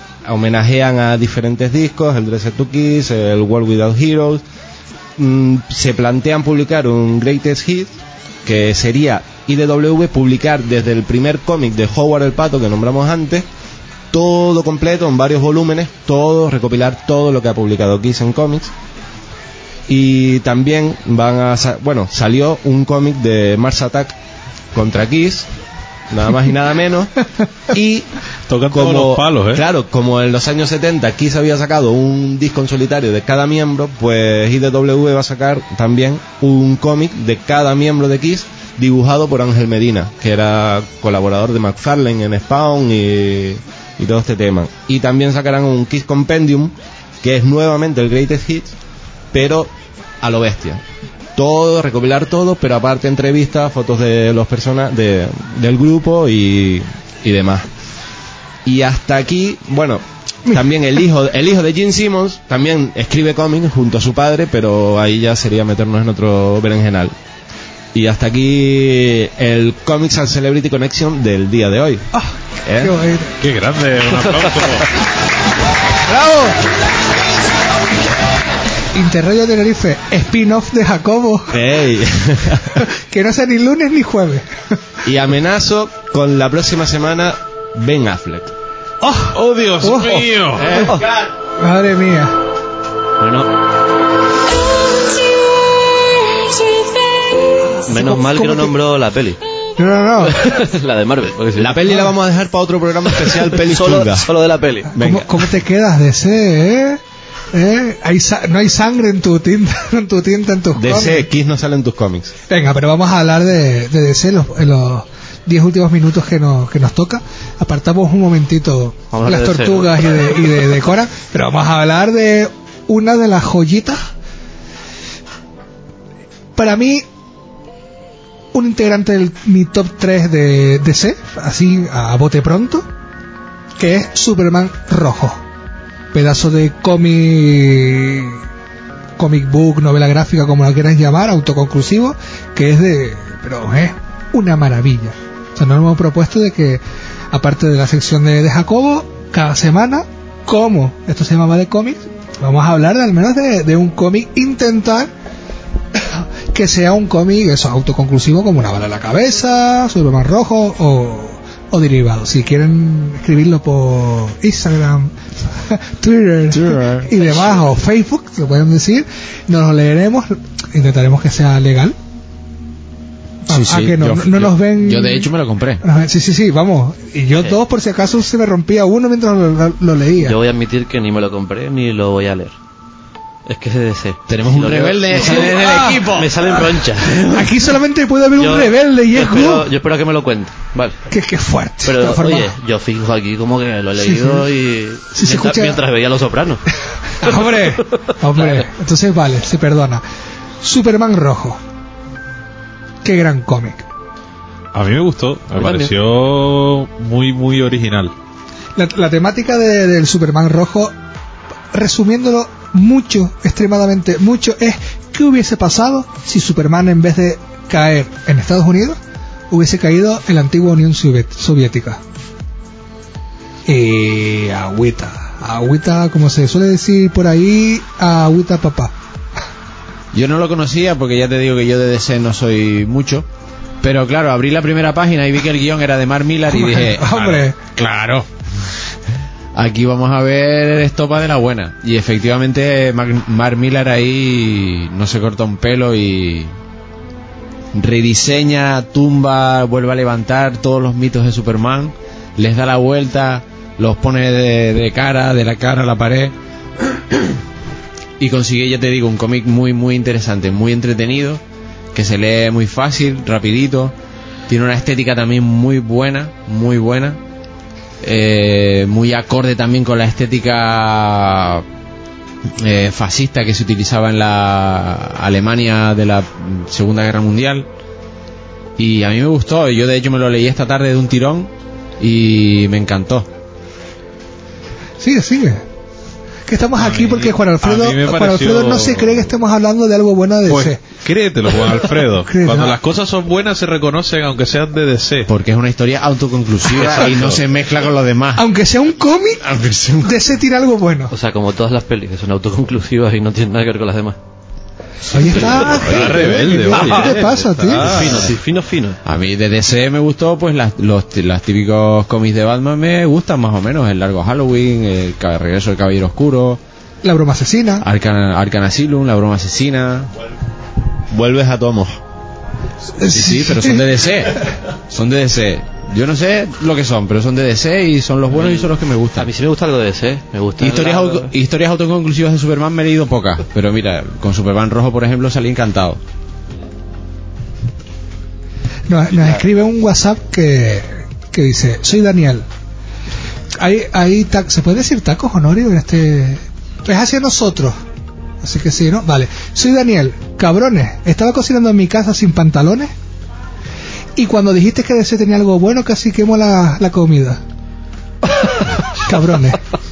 homenajean a diferentes discos, el Dress to Kiss, el World Without Heroes. Mm, se plantean publicar un Greatest Hit que sería IDW publicar desde el primer cómic de Howard el Pato que nombramos antes, todo completo en varios volúmenes, todo, recopilar todo lo que ha publicado Kiss en cómics. Y también van a, bueno, salió un cómic de Mars Attack contra Kiss, nada más y nada menos. Y Tocan como, todos los palos, ¿eh? Claro, como en los años 70 Kiss había sacado un disco en solitario de cada miembro, pues IDW va a sacar también un cómic de cada miembro de Kiss dibujado por Ángel Medina, que era colaborador de McFarlane en Spawn y, y todo este tema. Y también sacarán un Kiss Compendium, que es nuevamente el Greatest Hits, pero a lo bestia. Todo, recopilar todo, pero aparte entrevistas, fotos de los personas de, del grupo y, y demás. Y hasta aquí, bueno, también el hijo, el hijo de Gene Simmons también escribe cómics junto a su padre, pero ahí ya sería meternos en otro berenjenal. Y hasta aquí el Comics and Celebrity Connection del día de hoy. ¿Eh? Qué bonito. Qué grande, un aplauso. ¡Bravo! Interradio Tenerife, spin-off de Jacobo, Ey. que no sea ni lunes ni jueves. y amenazo con la próxima semana Ben Affleck. ¡Oh, Dios Oh. mío! ¿Eh? Madre mía. Bueno. Menos mal que no nombró la peli. No, no, no. la de Marvel. La peli la vamos a dejar para otro programa especial, peli solo, chunga. solo de la peli. Venga. ¿Cómo, cómo te quedas de ese, eh? ¿Eh? Hay sa- no hay sangre en tu tinta, en tu tinta, en tus DC, cómics. Kiss no sale en tus cómics. Venga, pero vamos a hablar de, de DC, los, en los, 10 últimos minutos que nos, que nos toca, apartamos un momentito Vamos a las de tortugas y cero. de, y de, de Cora, pero vamos a hablar de una de las joyitas. Para mí, un integrante de mi top 3 de DC, así a bote pronto, que es Superman Rojo. Pedazo de cómic comic book, novela gráfica, como la quieras llamar, autoconclusivo, que es de, pero es una maravilla. O sea, nos hemos propuesto de que, aparte de la sección de, de Jacobo, cada semana, como esto se llamaba de cómics, vamos a hablar de, al menos de, de un cómic, intentar que sea un cómic eso autoconclusivo como una bala en la cabeza, Superman rojo o, o derivado. Si quieren escribirlo por Instagram, Twitter, y demás, o Facebook, lo pueden decir, nos lo leeremos, intentaremos que sea legal. Sí, Ah, que no, yo- no yo- nos ven. Yo de hecho me lo compré. Sí, sí, sí, vamos. Y yo dos, por si acaso se me rompía uno mientras lo, lo- lo leía. Yo voy a admitir que ni me lo compré ni lo voy a leer. Es que es de DC. Tenemos Si un rebelde me sale- en el ¡Ah! equipo. Me salen ronchas. Aquí solamente puede haber Yo- un rebelde y yo es espero, yo espero que me lo cuente. Vale. Que, que fuerte. Pero oye, yo fijo aquí como que lo he leído sí. y Sí, se mientras, escucha- mientras veía Los Sopranos. hombre, hombre. Entonces vale, se perdona. Superman rojo. Qué gran cómic. A mí me gustó, me pareció muy, muy original. La, la temática de- del Superman rojo, resumiéndolo mucho, extremadamente mucho, es qué hubiese pasado si Superman en vez de caer en Estados Unidos hubiese caído en la antigua Unión Soviética. Y agüita, agüita, como se suele decir por ahí, agüita papá. Yo no lo conocía porque ya te digo que yo de DC no soy mucho. Pero claro, abrí la primera página y vi que el guion era de Mark Millar y dije, Hombre. claro. Aquí vamos a ver estopa de la buena. Y efectivamente Mark, Millar ahí no se corta un pelo y rediseña, tumba, vuelve a levantar todos los mitos de Superman, les da la vuelta, los pone de, de cara, de la cara a la pared. Y consigue, ya te digo, un cómic muy, muy interesante, muy entretenido, que se lee muy fácil, rapidito, tiene una estética también muy buena, muy buena, eh, muy acorde también con la estética eh, fascista que se utilizaba en la Alemania de la Segunda Guerra Mundial. Y a mí me gustó, yo de hecho me lo leí esta tarde de un tirón y me encantó. Sigue, sigue. Que estamos aquí porque Juan Alfredo, Juan Alfredo no se cree que estemos hablando de algo bueno de Pues DC. créetelo, Juan Alfredo. Cuando las cosas son buenas se reconocen aunque sean de DC. Porque es una historia autoconclusiva y no se mezcla con los demás. Aunque sea un cómic, DC tira algo bueno. O sea, como todas las pelis que son autoconclusivas y no tienen nada que ver con las demás. Ahí está. Está rebelde, ¿Qué oye. te pasa, tío? Fino, sí, fino, fino. A mí de DC me gustó, pues las, los, las típicos cómics de Batman me gustan más o menos. El largo Halloween, el regreso del Caballero Oscuro, La broma asesina. Arcan, Arcan Asylum, la broma asesina. Vuelves a tu amor. Sí, sí, pero son de DC. Son de DC. Yo no sé lo que son, pero son de DC y son los buenos y son los que me gustan. A mí sí me gusta algo de DC. Me gusta. Historias, la- auto- historias autoconclusivas de Superman me he leído pocas, pero mira, con Superman rojo, por ejemplo, salí encantado. Nos, nos escribe un WhatsApp que, que dice, soy Daniel. Hay, hay ta- ¿Se puede decir tacos, Honorio? En este... Es hacia nosotros. Así que sí, ¿no? Vale. Soy Daniel. Cabrones, estaba cocinando en mi casa sin pantalones y cuando dijiste que DC tenía algo bueno casi quemo la, la comida. Cabrones.